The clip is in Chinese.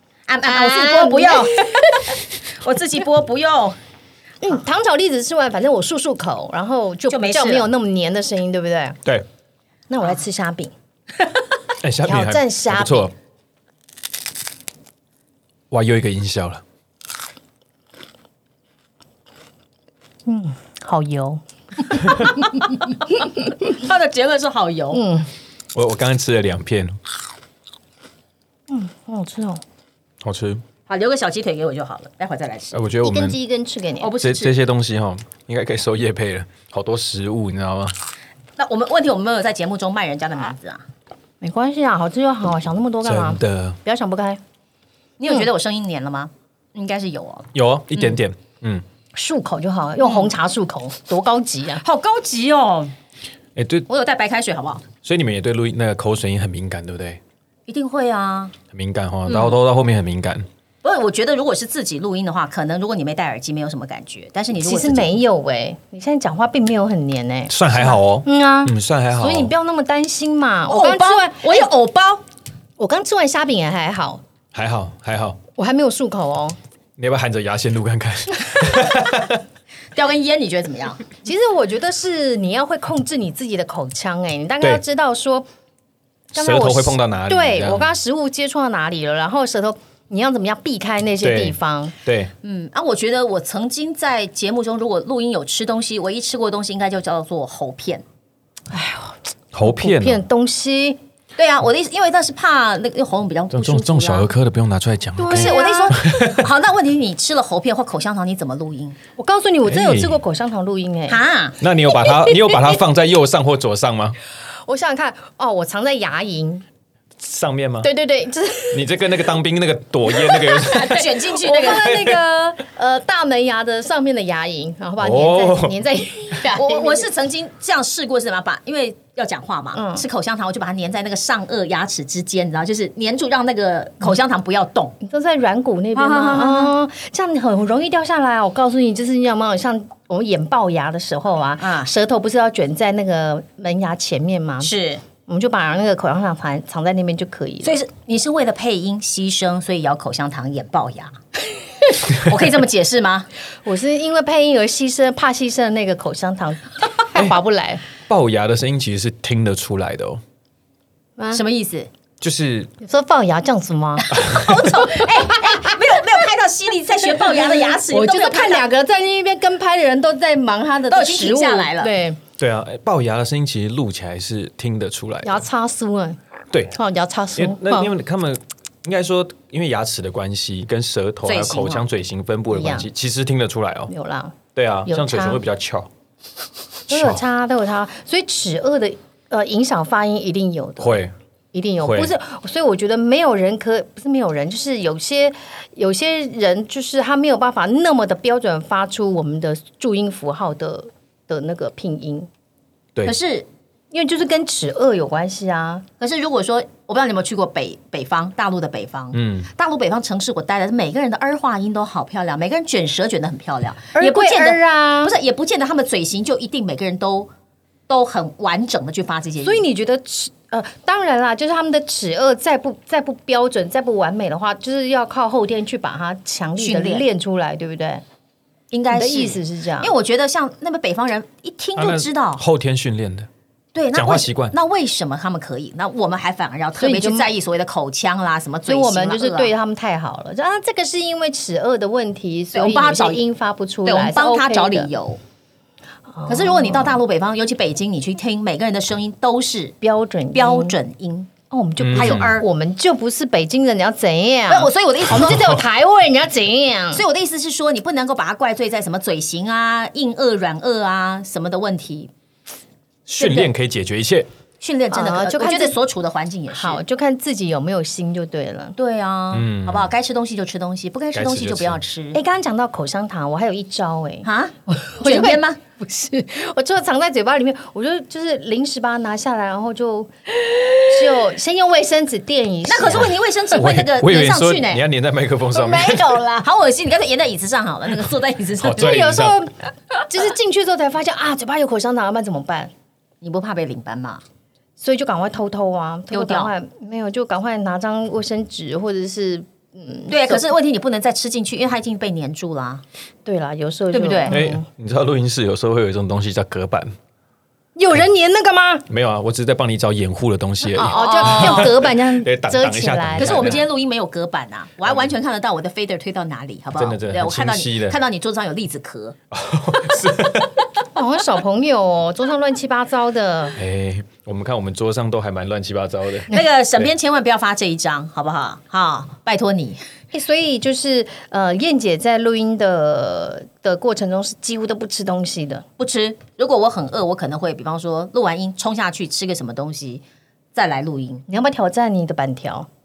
啊啊！我自己播不 用，我自己播不用。嗯，糖炒栗子吃完，反正我漱漱口，然后就就没比较事了没有那么黏的声音，对不对？对，那我来吃虾饼，哎，虾饼还挑战虾饼还不错。哇，又一个音效了，好油，他的结论是好油，我我刚刚吃了两片，好好吃哦！好吃。好留个小鸡腿给我就好了，待会儿再来吃哎，。我觉得我一根们鸡一根吃给你我。不这吃这吃。些东西哈，应该可以收叶配了，好多食物，你知道吗？那我们问题我们没有在节目中卖人家的名字啊？没关系啊，好吃就好，想那么多干嘛真？的不要想不开，你有觉得我声音黏了吗？应该是有哦，有哦一点点，嗯，漱口就好，用红茶漱口，多高级啊！好高级哦！哎，对，我有带白开水，好不好？所以你们也对录音那个口水音很敏感，对不对？一定会啊。很敏感嗯哈，然后都到后面很敏感，不过我觉得如果是自己录音的话，可能如果你没戴耳机，没有什么感觉。但是你如其果实自己没有哎，你现在讲话并没有很黏哎。算还好哦，嗯啊，嗯，算还好哦。所以你不要那么担心嘛。我偶刚包吃完，，哦我有偶包，我刚吃完虾饼也还好，还好还好，我还没有漱口哦。你要不要含着牙线录看看？叼根烟，你觉得怎么样？其实我觉得是你要会控制你自己的口腔，哎，你大概要对知道说， 刚刚舌我头会碰到哪里？对这样我刚刚食物接触到哪里了，然后舌头你要怎么样避开那些对地方？对嗯啊，我觉得我曾经在节目中，如果录音有吃东西，唯一吃过的东西应该就叫做喉片。喉片片哦，东西，对啊，我的意思，因为那是怕那个因为喉咙比较这不种舒服、这种啊这种小啊儿。科的不用拿出来讲。不 OK 是我的意思 说，好，那问题是你吃了喉片或口香糖，你怎么录音？我告诉你，我真的有哎吃过口香糖录音哎、哈，那你有把它，你有把它放在右上或左上吗？我想想看，哦，我藏在牙龈，上面吗？对对对，就是你这跟那个当兵那个躲烟那个有什 么卷进去我那个放在那个呃大门牙的上面的牙龈，然后把它哦粘在粘在。 我我是曾经这样试过，是怎么把？因为要讲话嘛，嗯吃口香糖，我就把它粘在那个上颚牙齿之间，然后就是粘住，让那个口香糖不要动。你都在软骨那边啊啊啊吗？啊，这样你很容易掉下来啊！我告诉你，就是你有没有像我们演龅牙的时候啊，啊舌头不是要卷在那个门牙前面吗？是，我们就把那个口香糖藏藏在那边就可以了。所以是你是为了配音牺牲，所以咬口香 糖演龅牙。我可以这么解释吗？我是因为配音而牺牲，怕牺牲那个口香糖太划不来。龅牙的声音其实是听得出来的哦，啊什么意思？就是你说龅牙这样子吗？好丑！哎哎，没有没有拍到犀利在学龅牙的 牙齿，我你都就没是有看到两个在那边跟拍的人都在忙他的都已经食停物下来了对，对啊，哎龅牙的声音其实录起来是听得出来牙的，擦酥啊，对，哦，牙擦因酥为，那哦因为他们应该说，因为牙齿的关系，跟舌头哦还有口腔嘴型分布的关一系，其实听得出来哦。有啦，对啊，有像嘴差唇会比较翘，都有差，都有差，所以齿颚的呃影响发音一定有的，会一定有，会不是，所以我觉得没有人可不是没有人，就是有些有些人就是他没有办法那么的标准发出我们的注音符号的的那个拼音，对可是因为就是跟齿颚有关系啊，可是如果说我不知道你有没有去过北北方大陆的北方，嗯，大陆北方城市我待的，每个人的儿化音都好漂亮，每个人卷舌卷得很漂亮，也不贵见得儿啊不是也不见得他们嘴型就一定每个人都都很完整的去发这些音，所以你觉得齿呃，当然啦，就是他们的齿颚再不再不标准、再不完美的话，就是要靠后天去把它强力的训练练出来，对不对？应你该的是意思。是啊这样，因为我觉得像那么北方人一听就知道，啊那后天训练的，对，那讲话为习惯那为什么他们可以？那我们还反而要特以别你就去在意所谓的口腔啦，什么所嘴以型啦我们就是对颚啊他们太好了，就啊，这个是因为齿颚的问题，所以我们帮他找有些音发不出来，对，我们是帮他 OK 找的理。由。可是如果你到大陆北方，尤其北京，你去听每个人的声音都是标准音标，准音，哦，我们就嗯还有嗯儿。我们就不是北京人，你要怎样那？我所以我的意思，我们就只有台湾人，你要怎样？所以我的意 思是说，你不能够把它怪罪在什么嘴型啊、硬腭、软腭啊什么的问题。训练可以解决一切。训练真的可，啊就我看觉得自所处的环境也是。好，就看自己有没有心就对了。对啊，好不好？该吃东西就吃东西，不该吃嗯该吃东西就就不要吃吃。哎，刚刚讲到口香糖，我还有一招 哎，啊，我卷烟吗？ 不是，我就藏在嘴巴里面，我就就是临时把它拿下来，然后就就先用卫生纸垫一下。那可是问题，卫生纸我会以那个我以粘为你上说去呢。你要粘在麦克风上面，有啦， 好恶心！你干脆粘在椅子上好了，那个坐在椅子上好。哦对有时候就是进去之后才发现啊，嘴巴有口香糖，那怎么办？你不怕被领班吗？所以就赶快偷偷啊，偷丢偷赶掉快没有，就赶快拿张卫生纸或者是嗯，对，啊手可是问题你不能再吃进去，因为它已经被粘住了啊。对啦，有时候就对不对嗯 哎，你知道录音室有时候会有一种东西叫隔板，有人粘那个吗？没有啊，我只是在帮你找掩护的东西而已。哦，就用隔板这样对挡遮挡一起下来。挡一下可是我们今对天录音没有隔板啊，我还完全看得到我的 fader 推到哪里，好不好？真的真的对很我看到清晰你的看到你桌上有栗子壳，哦好像小朋友哦，桌上乱七八糟的。哎，我们看我们桌上都还蛮乱七八糟的。那个沈编千万不要发这一张，好不好？好，拜托你。欸所以就是呃，燕姐在录音的的过程中是几乎都不吃东西的，。不吃。如果我很饿，我可能会比方说录完音冲下去吃个什么东西，再来录音你要不要挑战你的板条？